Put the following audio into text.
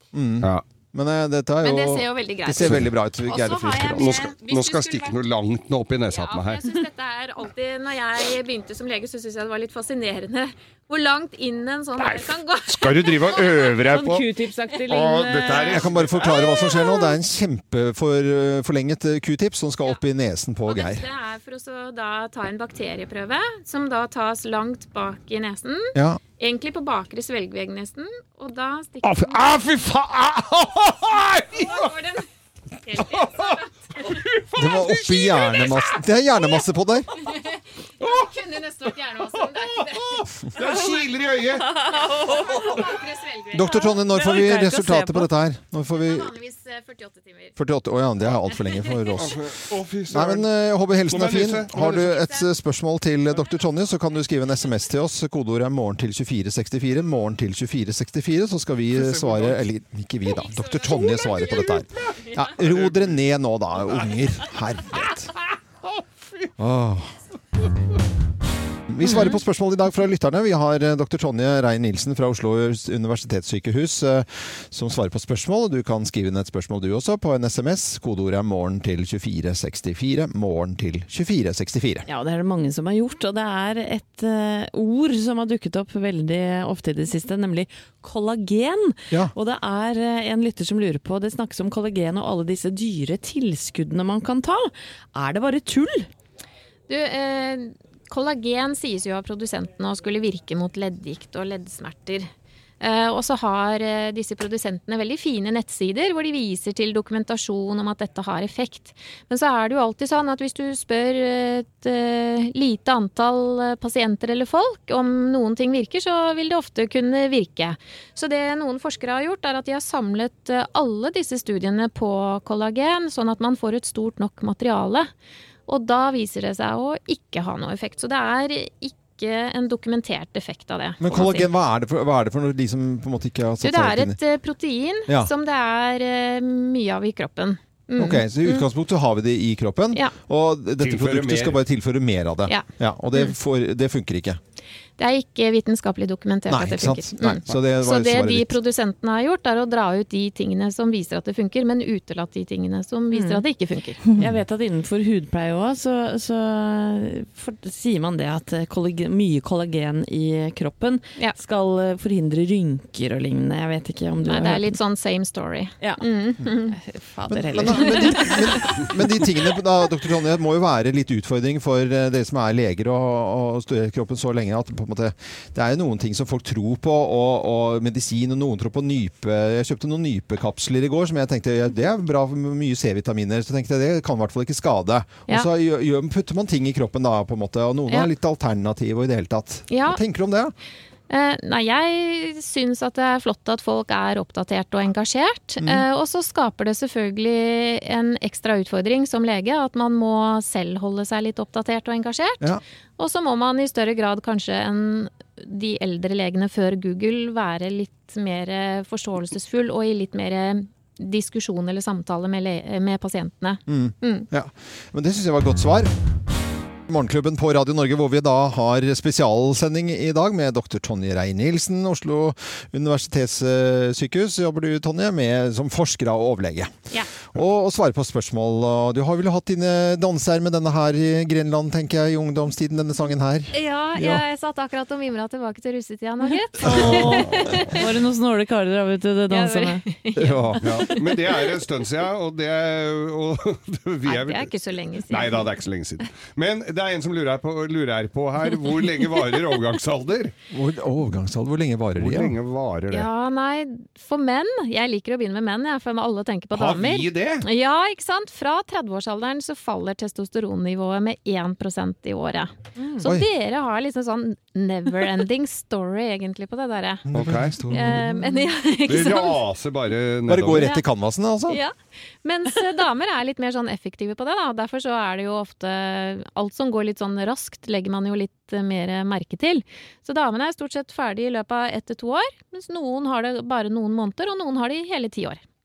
Ja. Men eh, dette er jo Men det ser jo veldig greit det ser veldig bra ut. Og så Geir har Frisk. jeg Nå skal, Hvis nå du skal skulle stikke noe langt nå opp i nesa på meg Ja, for her. jeg synes dette er alltid, når jeg begynte som lege, så syntes jeg det var litt fascinerende hvor langt inn en sånn her kan gå. Skal du drive og øve deg Sånn på q-tips-aktig Å, lignende. dette er Jeg kan bare forklare hva som skjer nå. Det er en kjempeforlenget eh, q-tips som skal opp i nesen på Og Geir. dette er for å så da ta en bakterieprøve, som da tas langt bak i nesen. Ja. Egentlig på bakre svelgvegg nesten. Og da Å, stikker fy- Å, Ah, fy faen! Da går den helt inn. Det var oppi hjernemassen. Det er hjernemasse på deg! Kunne nesten vært hjernemasse, men det er ikke det. Det kiler i øyet! Bakre svelgvegg. Doktor Tonje, når får vi orker jeg ikke å se resultatet på på. dette her? Når får vi Vanligvis eh, 48 timer. 48 Å ja, det er altfor lenge for oss. Å, fy Nei, men søren. eh, jeg Håper helsen Nå er må jeg fin. nyse, nå må Har du jeg et eh, spørsmål til eh, dr. Tonje, så kan du skrive en SMS til oss. Kodeordet er 'morgen til 2464'. Morgen til 2464, så skal vi eh, svare Eller ikke vi, da. Dr. Tonje svarer på dette her. Ja, ro dere ned nå, da, unger. Herlighet. Åh. Vi svarer på spørsmål i dag fra lytterne. Vi har eh, dr. Tonje Rein-Nilsen fra Oslo universitetssykehus eh, som svarer på spørsmål. Du kan skrive inn et spørsmål du også på en SMS. Kodeordet er 'morgen til 2464'. Morgen til 2464. Ja, det er det mange som har gjort, og det er et eh, ord som har dukket opp veldig ofte i det siste, nemlig kollagen. Ja. Og det er eh, en lytter som lurer på, det snakkes om kollagen og alle disse dyre tilskuddene man kan ta. Er det bare tull? Du, eh, kollagen sies jo av produsentene å skulle virke mot leddgikt og leddsmerter. Eh, og så har eh, disse produsentene veldig fine nettsider hvor de viser til dokumentasjon om at dette har effekt. Men så er det jo alltid sånn at hvis du spør et eh, lite antall eh, pasienter eller folk om noen ting virker, så vil det ofte kunne virke. Så det noen forskere har gjort, er at de har samlet eh, alle disse studiene på kollagen, sånn at man får et stort nok materiale. Og da viser det seg å ikke ha noe effekt. Så det er ikke en dokumentert effekt av det. Men kan man si. kollagen, hva er det for, hva er det for noe de som på en måte ikke har Du, satt det seg er inn i? et eh, protein Ja. som det er eh, mye av i kroppen. Mm. Ok, Så i utgangspunktet har vi det i kroppen, Ja. og dette Tilføre produktet mer. skal bare tilføre mer av det. Ja. Mm. og det, får, det funker ikke. Det er ikke vitenskapelig dokumentert Nei, at det ikke sant? funker. Nei, Mm. så det var Så det svaret de ditt. produsentene har gjort, er å dra ut de tingene som viser at det funker, men utelatt de tingene som viser at det ikke funker. Jeg vet at innenfor hudpleie òg, så, så eh, for, sier man det at kollagen, mye kollagen i kroppen Ja. skal eh, forhindre rynker og lignende. Jeg vet ikke om du Nei, det har er litt Mm. sånn same story. ja. Fader Men, heller. men, men, de, men, men de tingene da, Dr. Tonje, må jo være litt utfordring for eh, dere som er leger og, og studerer kroppen så lenge. at på en måte, Det er jo noen ting som folk tror på, og, og medisin, og noen tror på nype. Jeg kjøpte noen nypekapsler i går som jeg tenkte ja, det er bra for mye C-vitaminer. Så tenkte jeg det kan i hvert fall ikke skade. Ja. Og så gjør- gjør- putter man ting i kroppen da, på en måte. Og noen Ja. er litt alternative og i det hele tatt. Ja. Hva tenker du om det? Eh, Nei, jeg syns at det er flott at folk er oppdatert og engasjert. Mm. Eh, og så skaper det selvfølgelig en ekstra utfordring som lege, at man må selv holde seg litt oppdatert og engasjert. Ja. Og så må man i større grad kanskje enn de eldre legene før Google være litt mer eh, forståelsesfull og i litt mer eh, diskusjon eller samtale med, le med pasientene. Mm. Ja, men det syns jeg var et godt svar. Morgenklubben på Radio Norge, hvor vi da har spesialsending i dag med dr. Tonje Rein-Nielsen, Oslo universitetssykehus. Jobber du, Tonje, med, som forsker og overlege. Ja. Og, og svarer på spørsmål. Og du har vel hatt dine danser med denne her i Grenland, tenker jeg, i ungdomstiden, denne sangen her. Ja, Ja. jeg satt akkurat og mimra tilbake til russetida nå, gitt. Åh, var det noen snåle karer der ute det dansa Ja, med? Ja. Ja, men det er en stund siden, og det og vi Nei, er det er ikke så lenge siden. Nei da, det er ikke så lenge siden. Men det er en som lurer her på, lurer på her hvor lenge varer overgangsalder? Hvor, overgangsalder, hvor lenge varer Hvor det? Ja? lenge varer det? Ja, nei, for menn. Jeg liker å begynne med menn, jeg, for alle tenker på Har damer. vi det? Ja, ikke sant? Fra 30-årsalderen så faller testosteronnivået med 1 i året. Så Oi. dere har liksom sånn never-ending story egentlig på det derre. Ok. Eh, men ja, ikke Det sant? raser bare Bare gå nedover. rett i canvasen, altså? Ja. Mens eh, damer er litt mer sånn effektive på det, da. Derfor så er det jo ofte Alt som går litt sånn raskt, legger man jo litt eh, mer eh, merke til. Så damene er stort sett ferdig i løpet av ett til to år, mens noen har det bare noen måneder, og noen har det i hele ti år.